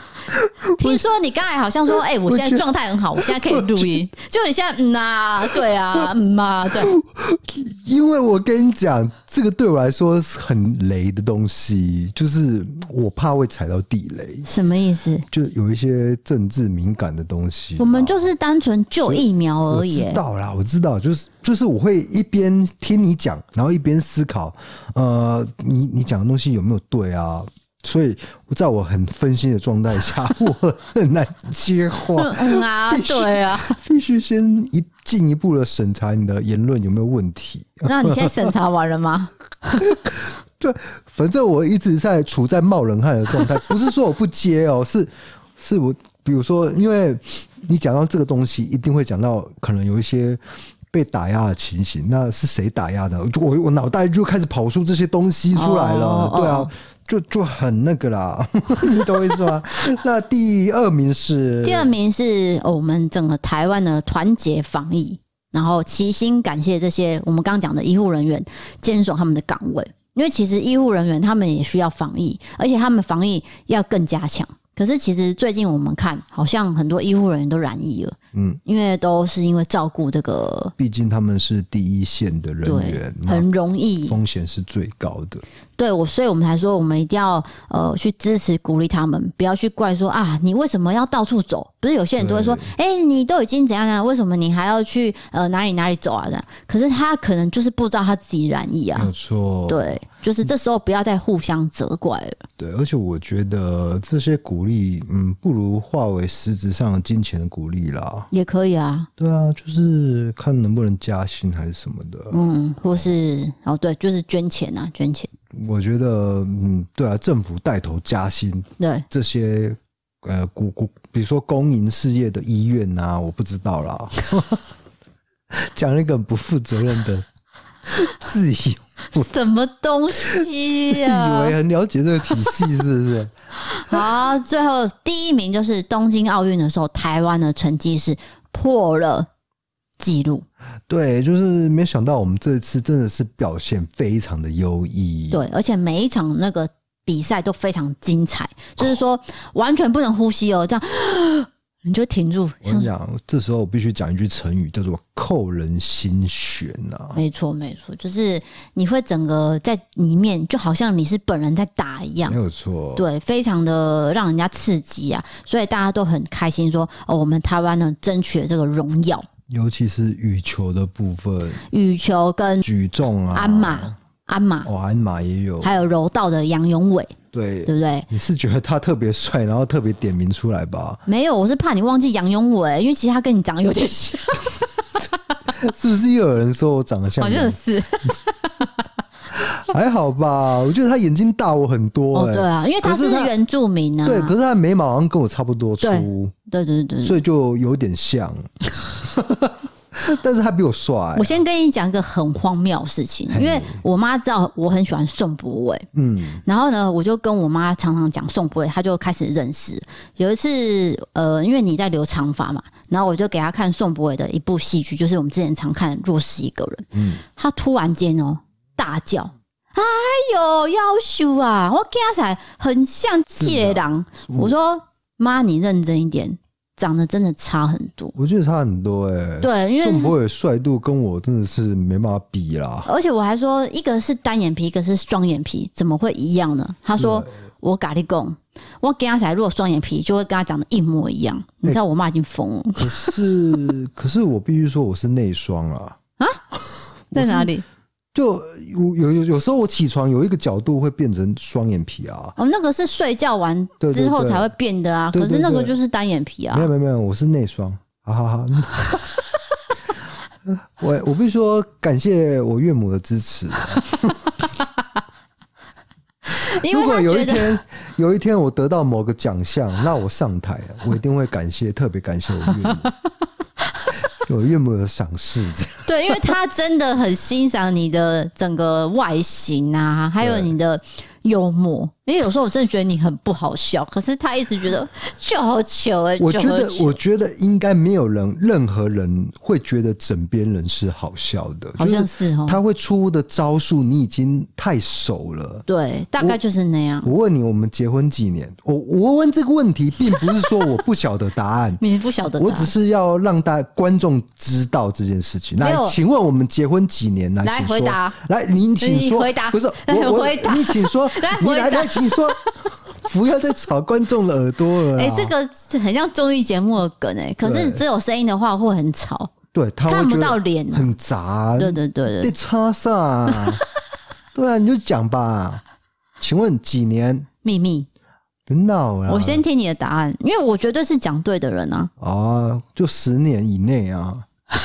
听说你刚才好像说，呃哎、我现在状态很好，我现在可以录音。就你现在，嗯啊，对啊，嗯啊，对，因为我跟你讲，这个对我来说是很雷的东西，就是我怕会踩到地雷，什么意思？就有一些政治敏感的东西。我们就是单纯就疫苗而我已、知道啦，我知道，就是就是我会一边听你讲，然后一边思考，呃，你你讲的东西有没有对啊？所以在我很分心的状态下，我很难接话。嗯 啊，必须对啊。必须先一进一步的审查你的言论有没有问题。那你现在审查完了吗？对，反正我一直在处在冒冷汗的状态，不是说我不接哦，是是我，比如说，因为你讲到这个东西，一定会讲到可能有一些。被打压的情形，那是谁打压的？就我我脑袋就开始跑出这些东西出来了，哦对啊，哦就就很那个啦， 你懂我意思吗？那第二名是第二名是、哦我们整个台湾的团结防疫，然后齐心感谢这些我们刚刚讲的医护人员坚守他们的岗位，因为其实医护人员他们也需要防疫，而且他们防疫要更加强。可是其实最近我们看，好像很多医护人员都染疫了，嗯，因为都是因为照顾这个毕竟他们是第一线的人对员，，很容易风险是最高的。对我，所以我们才说，我们一定要呃去支持鼓励他们，不要去怪说啊，你为什么要到处走？不是有些人都会说，哎、你都已经怎样啊，为什么你还要去呃哪里哪里走啊？这样，可是他可能就是不知道他自己染疫啊。没有错，对，就是这时候不要再互相责怪了。对，而且我觉得这些鼓励，嗯，不如化为实质上的金钱的鼓励啦。也可以啊，对啊，就是看能不能加薪还是什么的。嗯，或是哦，对，就是捐钱啊，捐钱。我觉得，嗯，对啊，政府带头加薪对，这些，呃，股股，比如说公营事业的医院啊，我不知道啦。 讲了一个很不负责任的自 以什么东西自以啊？为很了解这个体系，是不是？ 好，最后第一名就是东京奥运的时候，台湾的成绩是破了纪录。对，就是没想到我们这次真的是表现非常的优异。对，而且每一场那个比赛都非常精彩，就是说完全不能呼吸哦，这样 你就停住。我跟像你讲，这时候我必须讲一句成语，叫做“扣人心弦”呐。没错，没错，就是你会整个在里面，就好像你是本人在打一样没。有错，对，非常的让人家刺激啊，所以大家都很开心说，哦，我们台湾呢争取了这个荣耀，尤其是羽球的部分，羽球跟举重啊，鞍马，鞍马，哦，鞍马也有，还有柔道的杨永伟，对对，不对？你是觉得他特别帅，然后特别点名出来吧？没有，我是怕你忘记杨永伟，因为其实他跟你长得有点像，是不是又有人说我长得 像好你？像是。还好吧，我觉得他眼睛大我很多、哦，哎对啊，因为他可是是他原住民啊，对，可是他的眉毛好像跟我差不多对粗，嗯对对对对所以就有点像， 但是他比我帅、我先跟你讲一个很荒谬的事情，因为我妈知道我很喜欢宋博伟，嗯，然后呢，我就跟我妈常常讲宋博伟，她就开始认识。有一次，呃，因为你在留长发嘛，然后我就给她看宋博伟的一部戏剧，就是我们之前常看的《若是一个人》。嗯她突然间哦大叫：“哎呦，要修啊！我跟她才很像气雷狼。”啊我说：“妈，你认真一点，长得真的差很多。”我觉得差很多哎、对，因宋为博伟帅度跟我真的是没办法比啦。而且我还说，一个是单眼皮，一个是双眼皮，怎么会一样呢？他说我咖喱贡，我跟他起来，如果双眼皮就会跟他长得一模一样。哎你知道我妈已经疯了、 可是，可是我必须说我是内双啊。在哪里？就有有有有时候我起床有一个角度会变成双眼皮啊。哦，那个是睡觉完对对之后对才会变的啊，对对可是那个对就是单眼皮啊没。有没有没有，我是内双。好好好。 我我必须说感谢我岳母的支持。因如为果他有觉一得天有一天我得到某个奖项，那我上台了，我一定会感谢，特别感谢我岳母， 我岳母的赏识。这样 对，因为他真的很欣赏你的整个外形啊，还有你的幽默，因为有时候我真的觉得你很不好笑，可是他一直觉得就好糗哎、欸，我觉就好得，糗我觉得应该没有人，任何人会觉得枕边人是好笑的，好像就是哦，他会出的招数你已经太熟了。对，大概就是那样。，我问你，我们结婚几年？我我问这个问题，并不是说我不晓得答案你 不晓得啊答我案，只是要让大观众知道这件事情。没来有，请问我们结婚几年？来，来请说回答。来，您请说。你回答不是 来我，我回答你请说 来。你回来答来，请说。 不要再吵观众的耳朵了啦。哎、这个是很像综艺节目的梗哎、可是对只有声音的话会很吵，对他会看不觉得到脸啊。很杂。对对对被对，插上 啊，对啊，你就讲吧。请问几年？秘密。别闹了。我先听你的答案，因为我绝对是讲对的人啊。哦，就十年以内啊。